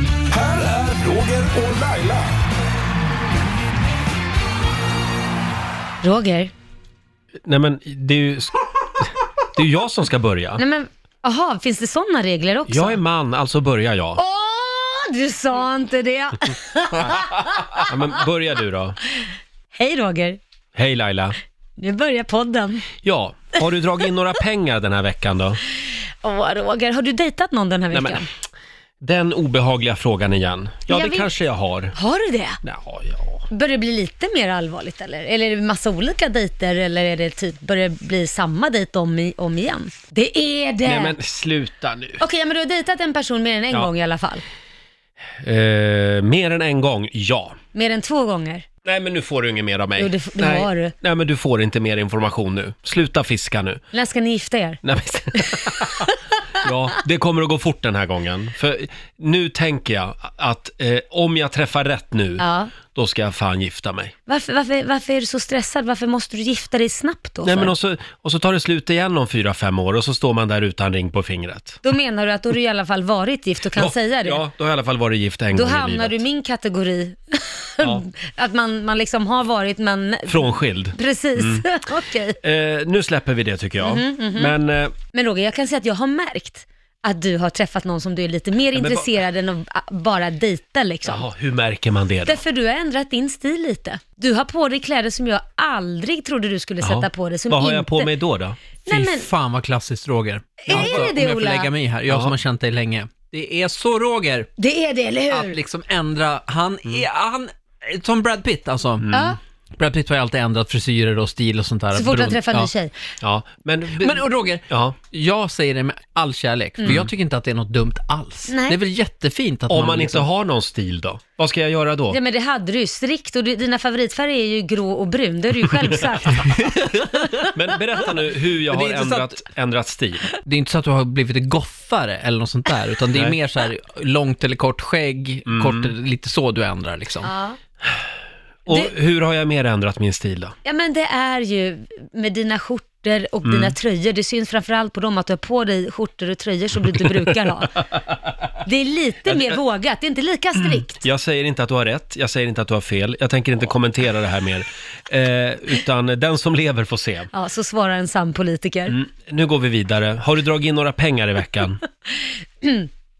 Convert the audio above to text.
Här är Roger och Laila. Roger? Nej men det är ju det är ju jag som ska börja. Nej men, aha, finns det sådana regler också? Jag är man, alltså börjar jag. Åh, du sa inte det! Ja, men börja du då. Hej Roger, Hej Laila. nu börjar podden. Ja, har du dragit in några pengar den här veckan då? Åh Roger, har du dejtat någon den här Nej, veckan? men, den obehagliga frågan igen. Ja, Jag det vill- kanske jag har. Har du det? Ja, ja. Börjar det bli lite mer allvarligt eller? Eller är det massa olika dejter eller är det typ, börjar det bli samma dejt om, i- om igen? Det är det! Nej men sluta nu. Okej, ja, men du har dejtat en person mer än en Ja. gång i alla fall. Eh, mer än en gång, ja. Mer än två gånger. Nej men nu får du inget mer av mig. Jo, det f- det Nej. har du. Nej men du får inte mer information nu. Sluta fiska nu. När ska ni gifta er? Nej, men... ja, det kommer att gå fort den här gången. För nu tänker jag att eh, om jag träffar rätt nu, Ja. då ska jag fan gifta mig. Varför, varför, varför är du så stressad? Varför måste du gifta dig snabbt då? Nej, för? men och, så, och så tar det slut igen om fyra, fem år och så står man där utan ring på fingret. Då menar du att då har du i alla fall varit gift och kan Ja, säga det? Ja, då har jag i alla fall varit gift en Då gång i hamnar livet. du i min kategori. Ja. att man, man liksom har varit men... Frånskild. Precis, Mm. okej. Eh, nu släpper vi det tycker jag. Mhm, Men, eh, Men Roger, jag kan säga att jag har märkt att du har träffat någon som du är lite mer men vad- intresserad än att ah, bara dejta liksom. jaha, hur märker man det då? Därför du har ändrat din stil lite. Du har på dig kläder som jag aldrig trodde du skulle sätta Jaha. på dig. Som Vad har inte... jag på mig då? då? Nej, Fy men- fan vad klassiskt Roger. Alltså, Är det om det, jag får Ola? lägga mig här, jag Ja. som har känt dig länge. Det är så Roger, Det är det, eller att hur? liksom ändra, han Mm. är, han, som Brad Pitt alltså. Ja, Brad Pitt har ju alltid ändrat frisyrer och stil och sånt där. så fort jag Beroende- träffar en ny ja. tjej. Ja, men... Men och Roger, ja. jag säger det med all kärlek, för jag tycker inte att det är något dumt alls. Mm. Nej. Det är väl jättefint att Om man inte liksom- har någon stil då? Vad ska jag göra då? Ja men det hade du ju strikt och du, dina favoritfärger är ju grå och brun, det har du ju själv sagt. Men berätta nu hur jag Men det har är intressant- ändrat, ändrat stil. Det är inte så att du har blivit goffare eller något sånt där, utan det är Nej. Mm. mer så här långt eller kort skägg, kort, lite så du ändrar liksom. ja. Och Det- hur har jag mer ändrat min stil då? ja men det är ju med dina skjortor och dina Mm. tröjor, det syns framförallt på dem att du har på dig skjortor och tröjor som du inte brukar ha. Det är lite mer vågat, det är inte lika Mm. strikt. Jag säger inte att du har rätt, jag säger inte att du har fel, jag tänker inte kommentera det här mer. Eh, utan den som lever får se. Ja, så svarar en sann politiker. Mm, nu går vi vidare. Har du dragit in några pengar i veckan?